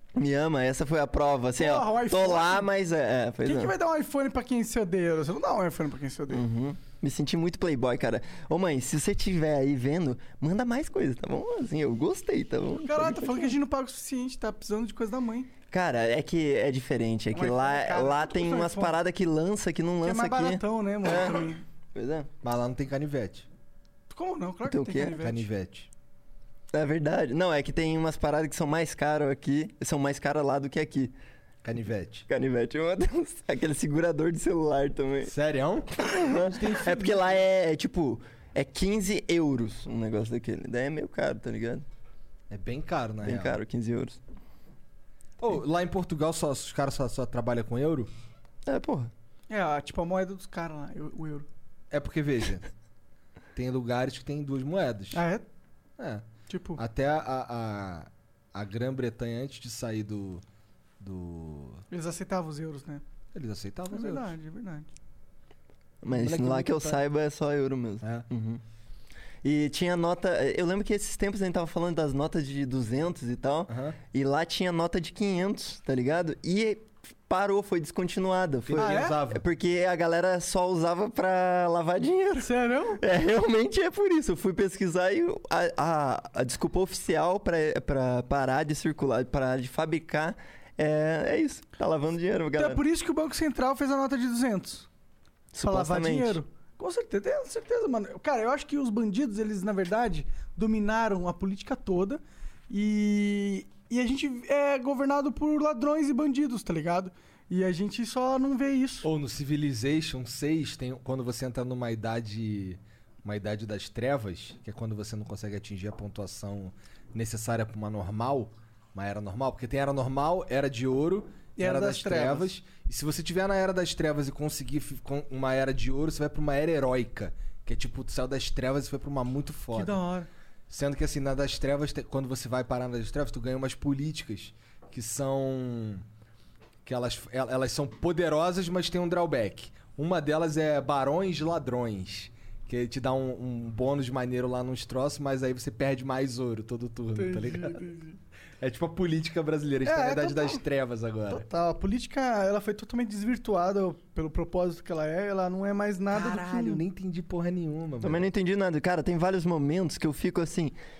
Me ama, essa foi a prova. Assim, Porra, ó, o tô iPhone. lá, mas é, é pois Quem é. que vai dar um iPhone pra quem se odeia? Você não dá um iPhone pra quem se odeia. Uhum. Me senti muito playboy, cara. Ô mãe, se você tiver aí vendo, manda mais coisa, tá bom? Assim, eu gostei, tá bom? Caralho, tá falando que a gente não paga o suficiente, tá precisando de coisa da mãe. Cara, é que é diferente. É Um que iPhone, lá, cara, lá tudo tem custa um umas iPhone. paradas que lança, que Que não é lança mais aqui. baratão, né, mano? É. pra mim. Pois é. Mas lá não tem canivete. Como não? Claro que Então, tem o quê? canivete. Canivete. É verdade. Não, é que tem umas paradas que são mais caras aqui, são mais caras lá do que aqui. Canivete. Canivete é uma delas. aquele segurador de celular também. Sério? É porque lá é, é, tipo, é 15 euros um negócio daquele. Daí é meio caro, tá ligado? É bem caro, na Bem real. caro, 15 euros. Ô, lá em Portugal só, os caras só, só trabalham com euro? É, porra. É, a- tipo a moeda dos caras lá, eu- o euro. É porque, veja, tem lugares que tem duas moedas. Ah, é? É. Tipo, Ah. Até a, a, a Grã-Bretanha, antes de sair do. do... eles aceitavam os euros, né? Eles aceitavam É os euros. verdade, é verdade. Mas Moleque lá muito que eu caro. saiba é só euro mesmo. É. Uhum. E tinha nota. Eu lembro que esses tempos a gente tava falando das notas de 200 e tal. Aham. E lá tinha nota de 500, tá ligado? E parou, foi descontinuada. Foi... Ninguém Ah, é? usava. É porque a galera só usava pra lavar dinheiro. Sério? É, realmente é por isso. Eu fui pesquisar e a, a- a desculpa oficial pra, pra parar de circular, parar de fabricar, é, é isso. Tá lavando dinheiro, Então galera. é por isso que o Banco Central fez a nota de 200. Pra lavar Supostamente. dinheiro. Com certeza, tenho certeza, mano. Cara, eu acho que os bandidos, eles, na verdade, dominaram a política toda e, e a gente é governado por ladrões e bandidos, tá ligado? E a gente só não vê isso. Ou no Civilization 6, tem, quando você entra numa idade. Uma idade das trevas, que é quando você não consegue atingir a pontuação necessária pra uma normal, uma era normal, porque tem era normal, era de ouro Era Era das das, trevas. E se você tiver na Era das Trevas e conseguir fi- com uma Era de Ouro, você vai pra uma Era Heróica. Que é tipo, tu saiu das trevas e foi pra uma muito foda. Que da hora. Sendo que assim, na das trevas, te- quando você vai parar na das trevas, tu ganha umas políticas que são. que elas, el- elas são poderosas, mas tem um drawback. Uma delas é barões ladrões. Que te dá um, um bônus maneiro lá nos troços, mas aí você perde mais ouro todo turno, tá ligado? É tipo a política brasileira, a gente É, tá na é idade total. das trevas agora. Total, a política ela foi totalmente desvirtuada pelo propósito que ela é, ela não é mais nada Caralho, eu do nem entendi porra nenhuma, Também não entendi nada. Cara, tem vários momentos que eu fico assim.